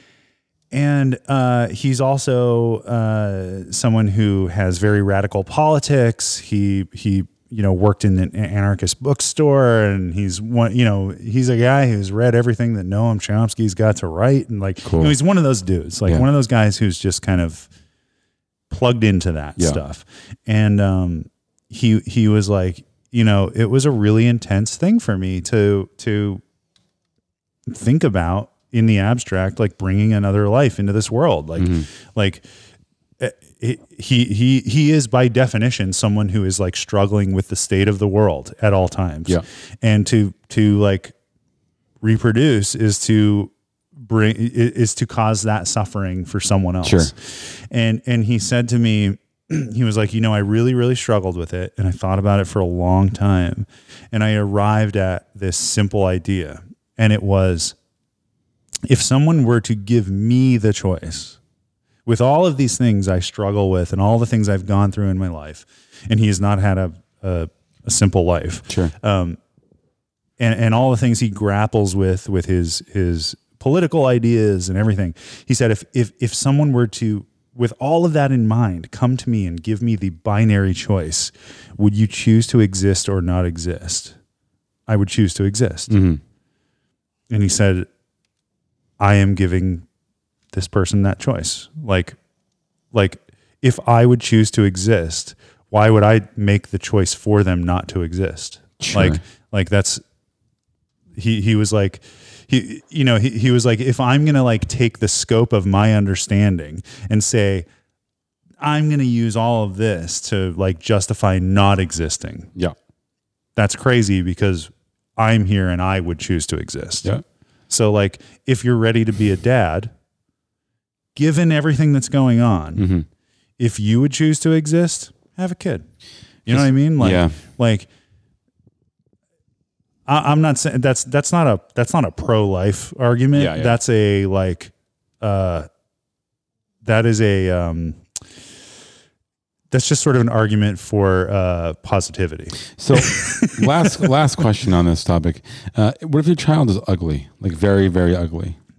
and uh, he's also uh, someone who has very radical politics. He he you know worked in an anarchist bookstore, and he's one you know he's a guy who's read everything that Noam Chomsky's got to write, and like you know, he's one of those dudes, like one of those guys who's just kind of plugged into that stuff. And um, he he was like, you know, it was a really intense thing for me to to think about in the abstract like bringing another life into this world like like eh, he he he he is by definition someone who is like struggling with the state of the world at all times Yeah. and to to like reproduce is to bring i- is to cause that suffering for someone else. Sure. And and he said to me he was like, "You know, I really really struggled with it and I thought about it for a long time and I arrived at this simple idea and it was if someone were to give me the choice with all of these things I struggle with and all the things I've gone through in my life, and he has not had a a, a simple life. Sure. And and all the things he grapples with with his his political ideas and everything. He said if if if someone were to with all of that in mind, come to me and give me the binary choice. Would you choose to exist or not exist? I would choose to exist. And he said, I am giving this person that choice. Like, like if I would choose to exist, why would I make the choice for them not to exist? Sure. Like, like that's he he was like he you know he, he was like if I'm gonna like take the scope of my understanding and say I'm gonna use all of this to like justify not existing. yeah. That's crazy because I'm here and I would choose to exist. Yeah. So like if you're ready to be a dad, given everything that's going on, Mm-hmm. if you would choose to exist, have a kid. You know what I mean? Like Yeah. like I, I'm not saying that's that's not a that's not a pro life argument. Yeah, yeah. That's a like uh that is a um that's just sort of an argument for uh positivity. So, last last question on this topic: uh, What if your child is ugly, like very very ugly?